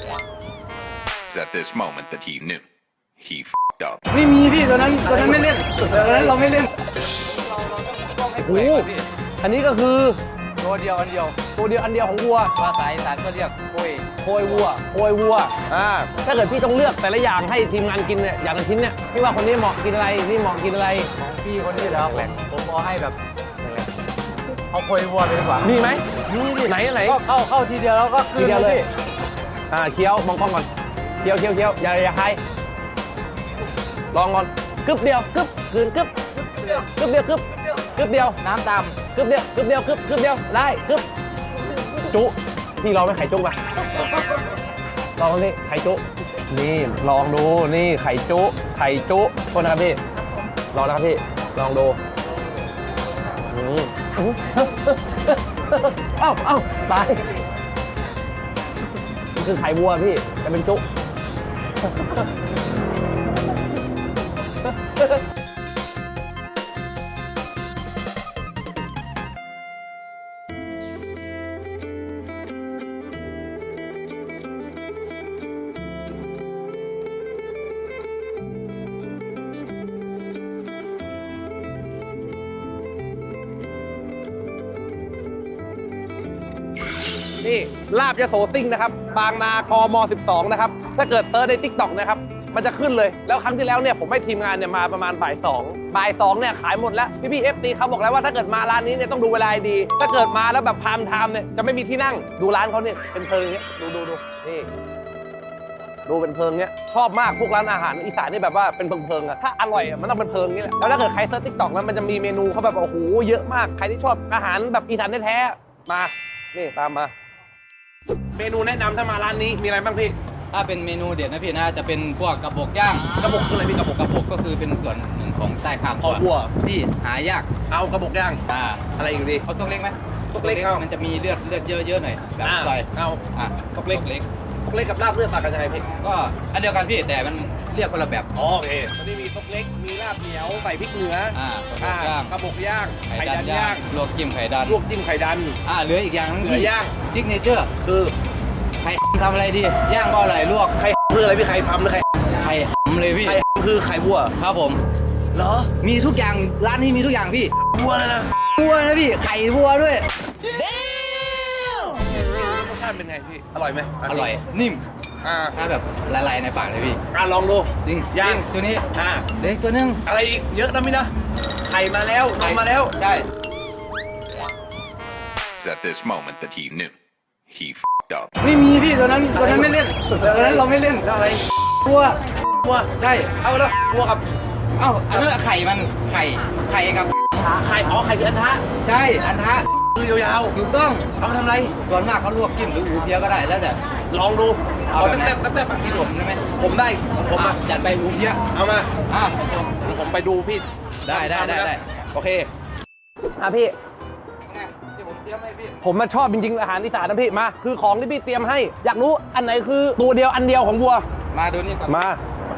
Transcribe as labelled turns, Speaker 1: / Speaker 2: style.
Speaker 1: It's at this moment that he knew. He f***ed up.
Speaker 2: ไม่มีพี่ตัวนั้นตัวนั้นไม่เล่นตัวนั้นเราไม่เล่น
Speaker 3: โอ้โหอันนี้ก็คือ
Speaker 2: ตัวเดียวอันเดียว
Speaker 3: ตัวเดียวอันเดียวของวัว
Speaker 2: ภาษาอีสานก็เรียกกล้วย
Speaker 3: โคยวัวโคยวัวอ่าถ้าเกิดพี่ต้องเลือกแต่ละอย่างให้ทีมงานกินเนี่ยอย่างละชิ้นเนี่ยพี่ว่าคนนี้เหมาะกินอะไรนี่เหมาะกินอะไร
Speaker 2: ของพี่คนนี้แล้วผมเอาให้แบบ เอากล้วยวัวไปดีกว่า
Speaker 3: มีไหมมีดิไหนไหน
Speaker 2: ก็เข้าเข้าทีเดียวแล้วก็คื
Speaker 3: ที
Speaker 2: น
Speaker 3: เดียวเลย
Speaker 2: พี่
Speaker 3: อ่าเคี้ยวมองกล้องก่อนเคี้ยวเคี้ยวเคี้ยวอย่าอย่าคายลองก่อนกึบเดียวกึบคืนกึบกึบเดียวกึบกึบเดียว
Speaker 2: น้ำด
Speaker 3: กึบเดียวกึบเดียวกึบกึบเดียวได้กึบจุพี่ลองไหมไข่จุกอะลองนี่ไข่จุนี่ลองดูนี่ไข่จุไข่จุโทษนะครับพี่ลองนะครับพี่ลองดูอืม เอ้าเอ้าตายมันคือไข่วัวพี่แต่เป็นจุ ลาบยโสซิ่งนะครับ บางนากม 12 นะครับ ถ้าเกิดเติร์ดในทิกตอกนะครับ มันจะขึ้นเลย แล้วครั้งที่แล้วเนี่ยผมให้ทีมงานเนี่ยมาประมาณบ่ายสองบ่ายสองเนี่ยขายหมดแล้ว พี่พี่เอฟตีเขาบอกแล้วว่าถ้าเกิดมาร้านนี้เนี่ยต้องดูเวลาดี ถ้าเกิดมาแล้วแบบพามไทม์เนี่ยจะไม่มีที่นั่ง ดูร้านเขาเนี่ยเป็นเพลิงเนี้ย ดูดูดูนี่ดูเป็นเพลิงเนี้ยชอบมากพวกร้านอาหารอีสานนี่แบบว่าเป็นเพลิงๆอะถ้าอร่อยอะมันต้องเป็นเพลิงนี่แหละแล้วถ้าเกิดใครเซิร์ชทิกตอกแล้วมันจะมีเมนูเขาแบบโอ้โหเยอะมากใครที่ชอบอาหารแบบอีสานแท้ๆมา นี่ตามมา เมนูแนะนำถ้ามาร้านนี้มีอะไรบ้างพี่
Speaker 2: ถ้าเป็นเมนูเด็ดนะพี่นะจะเป็นพวกกระบอกย่าง
Speaker 3: กระบอกคืออะไรพี่กระบอก
Speaker 2: กระบอกก็คือเป็นส่วนหนึ่งของใต้คาง
Speaker 3: คอวัว
Speaker 2: พี่หายาก
Speaker 3: เอากระบอกย่าง
Speaker 2: อ่า
Speaker 3: อะไรอีกดี
Speaker 2: เอาซกเล็กไหม
Speaker 3: ซกเล็กเอา
Speaker 2: มันจะมีเลือดเลือดเยอะๆหน่อยแบบ
Speaker 3: อ่า
Speaker 2: ซอย
Speaker 3: เอา
Speaker 2: อะ
Speaker 3: ซกเล็ก
Speaker 2: เล็ก
Speaker 3: พวกเล็กกับลาบเลือดต่างกันยังไงพี่
Speaker 2: ก็อันเดียวกันพี่แต่มัน เรียกคนละแบบ
Speaker 3: อ๋อโอเคตอนนี้มีซกเล็ก มีลาบเหนียว ใส่พริกเหนือ
Speaker 2: อ่าก
Speaker 3: อ่า
Speaker 2: ระบอกย่าง
Speaker 3: กระบอกย่าง
Speaker 2: ไข่
Speaker 3: ไข่
Speaker 2: ดั
Speaker 3: ดั
Speaker 2: น
Speaker 3: น
Speaker 2: ย่า
Speaker 3: ย่างง
Speaker 2: ลวกจิ้มไข่ดัน
Speaker 3: ลวกจิ้มไข่ดัน
Speaker 2: อ่าเหลืออีกอย่างนึง
Speaker 3: เหลือย่าง
Speaker 2: ซิกเนเจอร์
Speaker 3: คือ
Speaker 2: ไข่ทำอะไรดี ย่างก็อร่อยลวก
Speaker 3: ไข่คืออะไรพี่ไข่พัมหรือไข่
Speaker 2: ไข่หำเลยพี่
Speaker 3: ไข่คือไข่วัว
Speaker 2: ครับผม
Speaker 3: เหรอ
Speaker 2: มีทุกอย่างร้านนี้มีทุกอย่างพี่
Speaker 3: วัวเลยนะ
Speaker 2: วัวนะพี่ ไข่วัวด้วย
Speaker 3: รสชาติเป็นไงพี่ อร่อยไหมน
Speaker 2: อ
Speaker 3: นี้
Speaker 2: ร่อยนิ่ม
Speaker 3: อ่า
Speaker 2: ถ้าแบบละลายในปากเลยพี่
Speaker 3: อ่าลองดู
Speaker 2: จริง
Speaker 3: ย่าง
Speaker 2: จริตัวนี้
Speaker 3: อ่า
Speaker 2: เล็กตัวนึง
Speaker 3: อะไรอีกเยอะนะพี่นะไข่มาแล้วนมมาแล้ว
Speaker 2: ใช่
Speaker 1: It's at this moment that he knew. He f***ed up.
Speaker 2: ไม่มีพี่ตัวนั้นตัวนั้นไม่เล่นตัวนั้นเราไม่เล่น
Speaker 3: แล้วอะไร
Speaker 2: วัว
Speaker 3: วัว
Speaker 2: ใช่
Speaker 3: เอาแล้ววัวกับ
Speaker 2: เอ้าอันนั้นไข่มันไข่ไข่กับ
Speaker 3: ไข่อ๋อไข่คืออันทะ
Speaker 2: ใช่อันทะ
Speaker 3: คือยาว
Speaker 2: ถูกต้อง
Speaker 3: ๆเอามาทำอะไร
Speaker 2: ส่วนมากเขาลวกกินหรืออูเพียก็ได้แล้วแต่
Speaker 3: ลองดู
Speaker 2: เอา
Speaker 3: ขอ
Speaker 2: แบบ
Speaker 3: ตั้ง
Speaker 2: ไหน
Speaker 3: แต่ตั้งแต่ปากที่
Speaker 2: ผ
Speaker 3: ผมม
Speaker 2: ได้ไหม
Speaker 3: ผมได้ผม
Speaker 2: อะ
Speaker 3: อะ
Speaker 2: จัดไปอูเพีย
Speaker 3: เอามา
Speaker 2: อะ
Speaker 3: ผมไปดูพี่
Speaker 2: ได้ได้ได้ได้
Speaker 3: โอเค อะพี่
Speaker 2: ที่ผมเตรียมให้พี่
Speaker 3: ผมมาชอบจริงๆอาหารอีสานนะพี่ มา คือของที่พี่เตรียมให้ อยากรู้อันไหนคือตัวเดียวอันเดียวของวัว
Speaker 2: มาดูนี่ก่อน
Speaker 3: มา